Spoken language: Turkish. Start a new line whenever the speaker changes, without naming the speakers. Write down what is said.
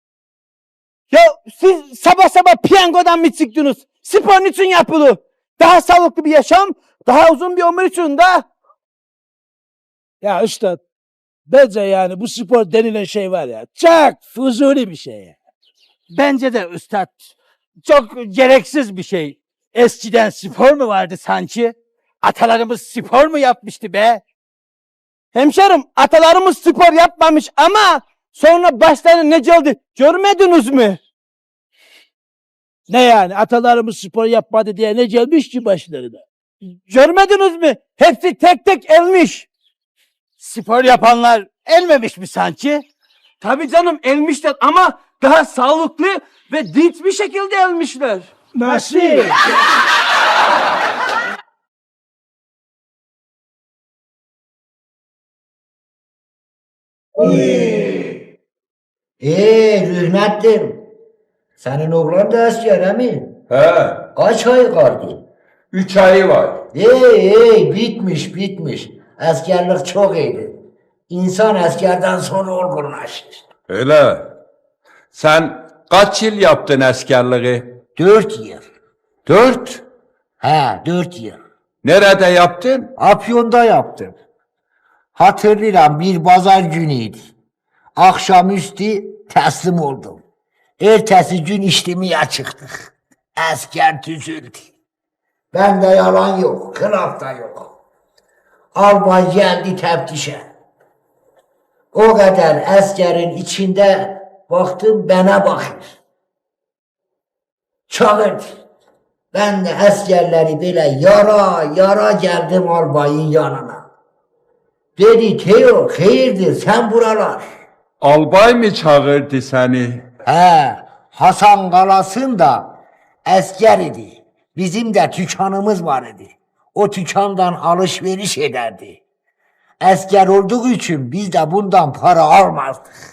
Ya siz sabah sabah piyangodan mı çıktınız? Spor için yapılı. Daha sağlıklı bir yaşam, daha uzun bir ömür için de.
Ya üstad bence yani bu spor denilen şey var ya çok fuzuli bir şey. ya.
Bence de üstad. Çok gereksiz bir şey. Eskiden spor mu vardı sanki? Atalarımız spor mu yapmıştı be?
Hemşerim atalarımız spor yapmamış ama sonra başlarına ne geldi görmediniz mü?
Ne yani atalarımız spor yapmadı diye ne gelmiş ki başlarına?
Görmediniz mi? Hepsi tek tek elmiş.
Spor yapanlar elmemiş mi sanki?
Tabii canım elmişler ama daha sağlıklı ve dinç bir şekilde elmişler.
Nasıl?
Eee Rühmettin. Senin oğlan da askere mi?
He,
Kaç ay kaldı?
üç ayı var.
Ey ey bitmiş bitmiş. Askerlik çok iyiydi. İnsan askerden sonra olgunlaşır.
Öyle. Sen kaç yıl yaptın askerliği?
Dört yıl.
Dört.
He dört yıl.
Nerede yaptın?
Afyon'da yaptım. Hatırlıyorum bir pazar günüydü. Akşamüstü teslim oldum. Ertesi gün işlemeye çıktık. Asker düzüldü. Bende yalan yok, kılaf da yok. Albay geldi teftişe. O kadar askerin içinde baktım bana bakır. Çağırdı. Ben de askerleri böyle yara yara geldim albayın yanına. Dedi Teo hayırdır sen buralar.
Albay mı çağırdı seni?
He Hasan Kalas'ın asker idi. Bizim de tükanımız var idi. O tükandan alışveriş ederdi. Asker olduğu için biz de bundan para almazdık.